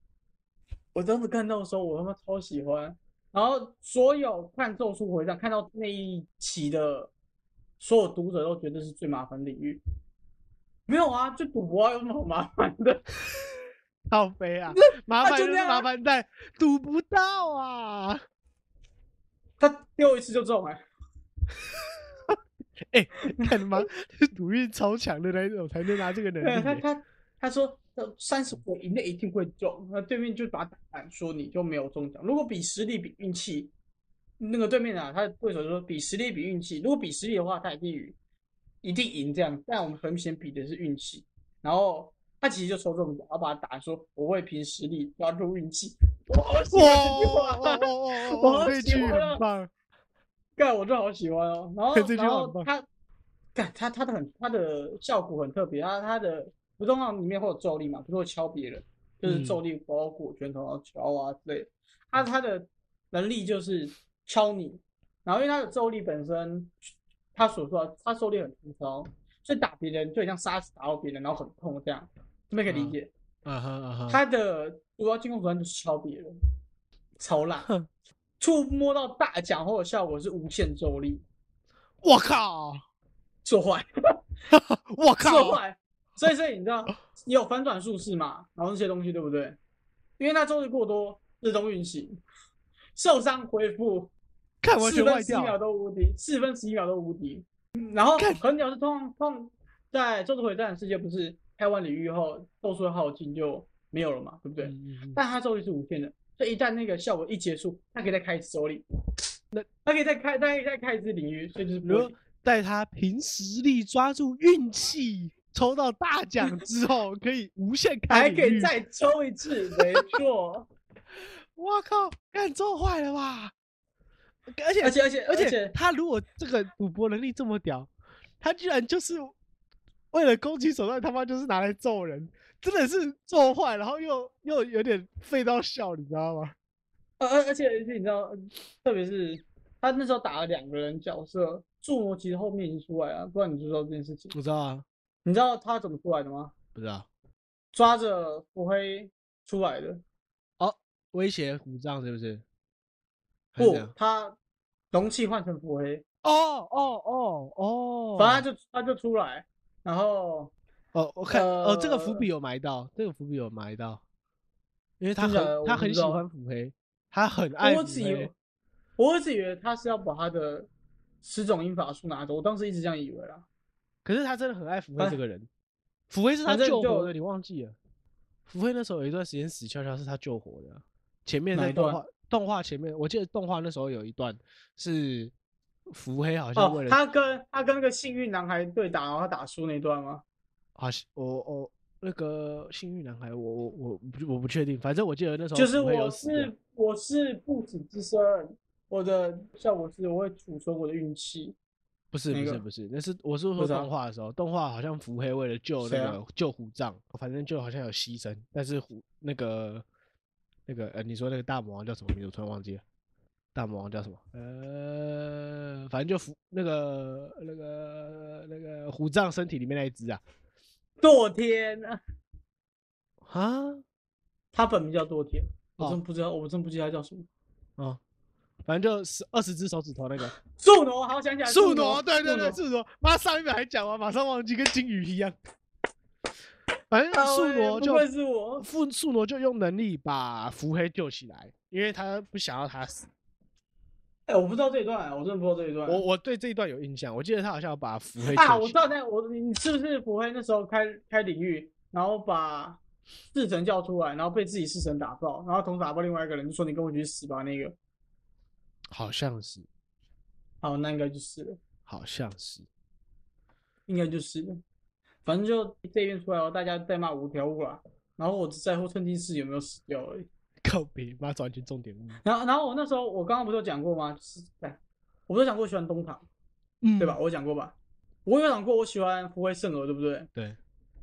我当时看到的时候，我他妈超喜欢。然后所有看《咒术回战》看到那一期的所有读者都觉得是最麻烦的领域。没有啊，就赌博啊，有什么好麻烦的？ 靠飞啊，麻他烦就这就是样麻啊烦在赌不到啊。 他丢一次就中哎、哎，看他妈 赌运超强的那一种才能拿这个能对，啊 他力耶。他他说呃三十我以内一定会中，那对面就把他打烂，说你就没有中奖。如果比实力比运气，那个对面啊，他的对手就说比实力比运气，如果比实力的话，他一定赢，一定赢这样。但我们很显比的是运气，然后他其实就抽中奖，然后把他打说我会凭实力，不要用运气。我好喜哇欢这句哦话哦哦哦我哦，好这喜句欢啊很棒。干，我就好喜欢哦。然后， 这句然话后很棒他，干他他的很他的效果很特别，他他的不动号里面会有咒力嘛，不是会敲别人，就是嗯咒力包裹拳头然后敲啊之类的。他他的能力就是敲你，然后因为他的咒力本身，他所说的他咒力很粗糙，所以打别人就很像杀死打到别人，然后很痛这样，这边可以理嗯解。啊哈啊哈，他的主要进攻手段就是敲别人，超辣哼。触摸到大奖后的效果是无限咒力，我靠，做坏， 我做靠，坏。所以，所以你知道也有翻转术式嘛，然后那些东西对不对？因为那周力过多，日中运行，受伤恢复，看完四哎全分坏十一秒掉。都无敌，四分十一秒都无敌。嗯然后看很屌是通常通常在《咒术回战》的世界不是开完领域后，咒术耗尽就没有了嘛，对不对？嗯，嗯嗯但它咒力是无限的，所以一旦那个效果一结束，它可以再开一次咒力，那它可以再开，它可以再开一次领域，所以就是比不如会说在他凭实力抓住运气，抽到大奖之后，可以无限开还领可以域再抽一次，没错。我靠，干做坏了吧？而且而且而且而而且且他如果这个赌博能力这么屌，他居然就是为了攻击手段，他妈就是拿来揍人，真的是做坏，然后又又有点废到笑，你知道吗？呃而而而且而且你知道，特别是他那时候打了两个人角色，柱魔其实后面已经出来了，不然你知不知道这件事情？不知道啊，你知道他怎么出来的吗？不知道，抓着腹黑出来的，威胁虎杖是不是？还是不怎样，他容器换成腹黑，哦哦哦哦，反正他就他就出来，然后哦，我看哦，这个伏呃笔有埋到，这个伏笔有埋到，因为他真假的啊很他我不很知喜道哦欢腹黑，他很爱我腹只以为黑，，我一直以为他是要把他的十种阴法术拿走，我当时一直这样以为啦。可是他真的很爱腹黑哎这个人，腹黑是他反正救活就的，你忘记了？腹黑那时候有一段时间死翘翘是他救活的啊，前面哪在一动段画动画前面，我记得动画那时候有一段是腹黑好像哦为，了他跟他跟那个幸运男孩对打，然后他打输那段吗？啊好像我我那个幸运男孩，我我我不我不确定，反正我记得那时候就是腹黑有我死掉是我是不死之身，我的效果是我会储存我的运气，不是哪不是个不是，那是我是说不知道动画的时候，动画好像伏黑为了救那谁啊个、救虎杖，反正就好像有牺牲，但是虎那个那个呃，你说那个大魔王叫什么名字？我突然忘记了，大魔王叫什么？呃，反正就伏那个那个那个虎杖身体里面那一只啊堕天，啊啊 他本名叫堕天，我哦真不知道，我真不记得他叫什么。哦，反正就十二十只手指头那个树挪，好想起来，树挪，挪，对对对，树挪树挪，妈上一秒还讲完，马上忘记，跟金鱼一样。反正靠树欸挪就不愧是我，富素罗就用能力把伏黑救起来，因为他不想要他死。哎，我不知道这一段，我真的不知道这一段。我我对这一段有印象，我记得他好像要把伏黑救嗯啊，我起知来。道那我你你是不是不会那时候开开领域，然后把四神叫出来，然后被自己四神打爆，然后同时打爆另外一个人，就说你跟我一起去死吧那个。好像是，好，那应该就是了，好像是。应该就是了。反正就这一遍出来后，大家在骂五条悟啦，然后我只在乎趁金士有没有死掉而已。告别，妈，这完全重点物。然后，然后我那时候我刚刚不是有讲过吗？就是，哎，我不是有讲过我喜欢东堂，嗯对吧？？我有讲过吧？我有讲过我喜欢福慧圣娥，对不对？对，